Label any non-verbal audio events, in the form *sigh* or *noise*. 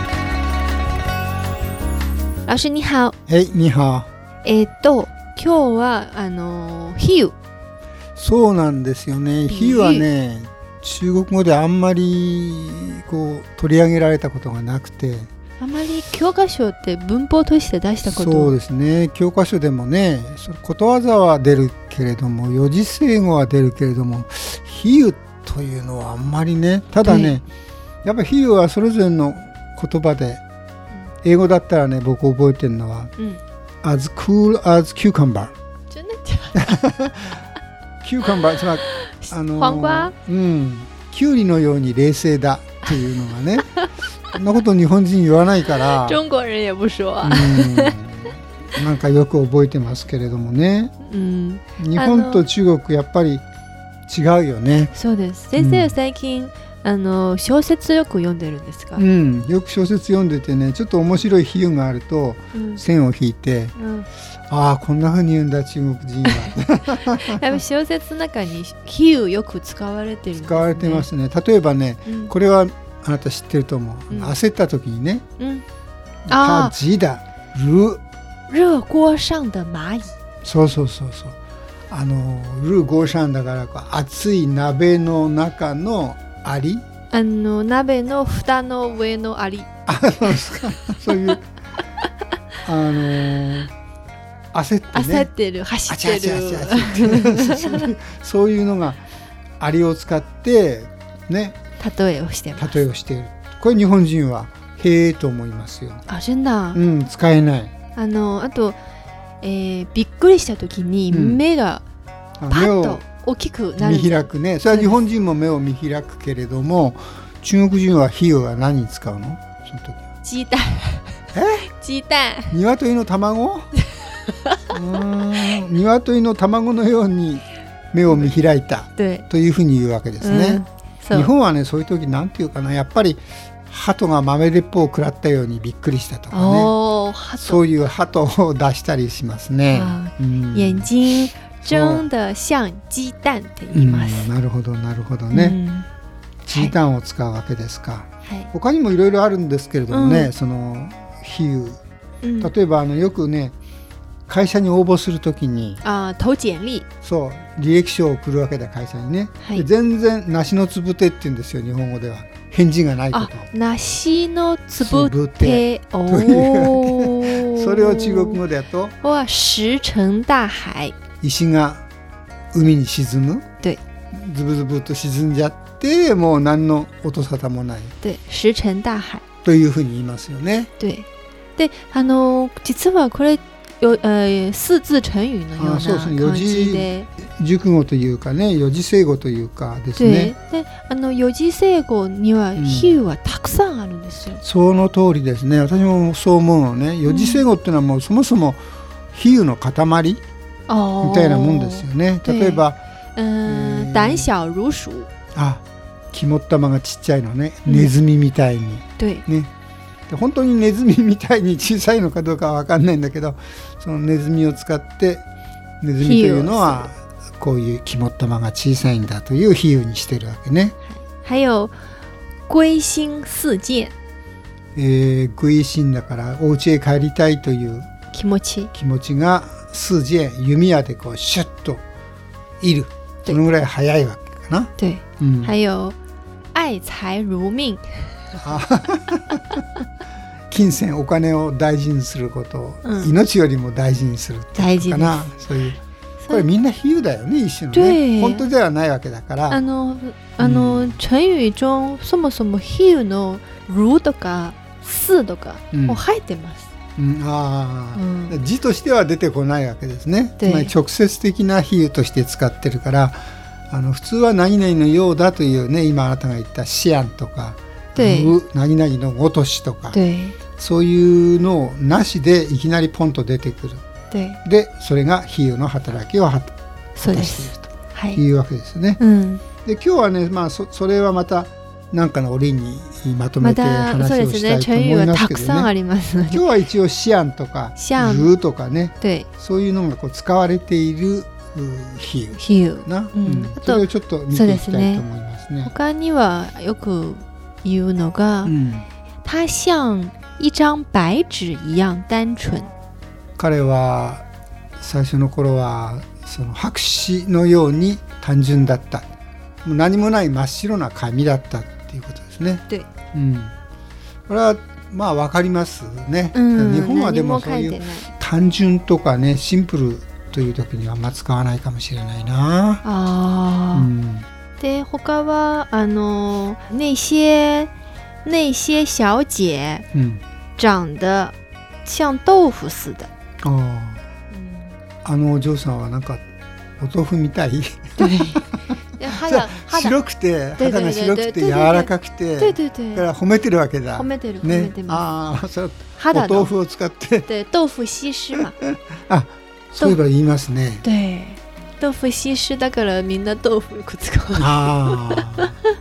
老师你好，はいニハえーっと今日はあのー比喩そうなんですよね比喩はね中国語であんまりこう取り上げられたことがなくてあまり教科書って文法として出したこそうとですね教科書でもねそのことわざは出るけれども四字成語は出るけれども比喩というのはあんまりねただね、はやっぱ比喩はそれぞれの言葉で英語だったらね僕覚えてるのはうん。 「as cool as cucumber 真的假」 cucumber つまり的？あのー黄瓜？うんキュウリのように冷静だっていうのが *laughs* ねそんなこと日本人言わないから、中国人也不说。うん、なんかよく覚えてますけれどもねうん。日本と中国やっぱり違うよね。そうです。先生は最近、あのー小説よく読んでるんですか？うん、よく小説読んでてねちょっと面白い比喩があるとうん線を引いてうん。ああこんな風に言うんだ中国人 *laughs* はやっぱ小説の中に比喩よく使われてるんですね。使われてま。すね例えばねうん。これはあなた知ってると思う、うん焦った時にねうん。 「あーたじだ」「る热锅上的蚂蚁。」そうそうそうそうあの「るごしゃん」だからこう熱い鍋の中のアリあの鍋の蓋の上のアリ。あそうですかそう *laughs* いうあのー焦って焦っねてる、あ走ちゃっあてちゃあるちゃ。あちゃってそういうそういうのがアリを使ってね *laughs* 例えをしてます。例えをしているこれ日本人はへえと思いますよあ、真的啊。うん使えないあのあと、えー、びっくりした時にうん目があパ目ッをと大きくなる。見開くねそれは日本人も目を見開くけれども中国人は比喩は何に使うのその時鸡蛋。 *laughs* 鸡蛋。鶏の卵うーん鶏の卵のように目を見開いた对。というふうに言うわけですね、そう。日本はねそういう時なんていうかなやっぱり鳩が豆鉄砲を食らったようにびっくりしたとかねおー、ハそト。ういう鳩を出したりしますねあ、うん眼睛睁得像鸡蛋って言いますうん。なるほどなるほどね、うん。チータンを使うわけですかはい。他にもいろいろあるんですけれどもね、うんその比喩うん例えばあのよくね会社に応募するときにあー、投简历。そう履歴書を送るわけだ会社にね、はいで全然梨のつぶてって言うんですよ日本語では返事がないこあ、梨のつぶて。おとー。それを中国語でやるとは石沉大海。石が海に沈む对ズブズブっと沈んじゃってもう何の音沙汰もない对、石沉大海。というふうに言いますよね对。で、あのー実はこれよ、えー四字成語のようあそうそうな感じで。熟語というかね四字成語というかです对ね。で、あの四字成語にはん比喩はたくさんあるんですよ。その通りですね私もそう思うのね四字成語っていうのはもうそもそも比喩の塊あーみたいなもんですよ。ねー例えばうんう、ん胆小如鼠。あ肝っ玉がちっちゃいのねうんネズミみたいに、对。ねで本当にネズミみたいに小さいのかどうかは分かんないんだけどそのネズミを使ってネズミというのはこういう肝っ玉が小さいんだという比喩にしてるわけね。还有归心似箭、えー、食いしんだからお家へ帰りたいという気持ち。気持ちが数字へ弓矢でこうシュッといるそのぐらい早いわけかな。对。うん、还有爱财如命。金銭お金を大事にすることを、うん命よりも大事にする大事かです。なそういうこそうれみんな比喩だよね一種の对ね本当ではないわけだからあのあの、成語中そもそも比喩の「如」とか「す」とかうんもう入ってます。うんあうーん字としては出てこないわけですねつ对まり直接的な比喩として使ってるからあの普通は何々のようだというね今あなたが言った「思案」とか「对う何々のごとし」とか对そういうのをなしでいきなりポンと出てくる对，でそれが比喩の働きを果たそうでしていす。るはとい。いうわけですね。うん、で今日はね、まあ、そそれはまた何かの折にまとめまてた話そをうでしすたいね。と思成語いまはすたけくどねさんありますので。今日は一応「思案」とか「思案ルー」とかね对そういうのがこう使われているう比喩比喩な、うんうんあとそれをちょっと見ていきたいと思いますね。他にはよく言うのが、うん、他像一张白纸一样单纯。彼は最初の頃はその白紙のように単純だったもう何もない真っ白な紙だったっていうことですね。对うん、これはまあわかりますね、うん、日本はでも何そう書いいてうない。単純とかねシンプルという時にはあんま使わないかもしれないな。うああ、んで他はあの那些那些小姐うん、长得像豆腐似的。あーあのお嬢さんはなんかお豆腐みたい对， *laughs* 肌肌，白くてで肌が白くて柔らかくて对对だから对，褒めてるわけだ褒。めてる褒めねて、まああそれはす。肌お豆の腐を使って对豆腐西施 *laughs* 嘛。そういえば言いますね。对，豆腐西施だからみんな豆腐よ *laughs* く使う。あ *laughs* あ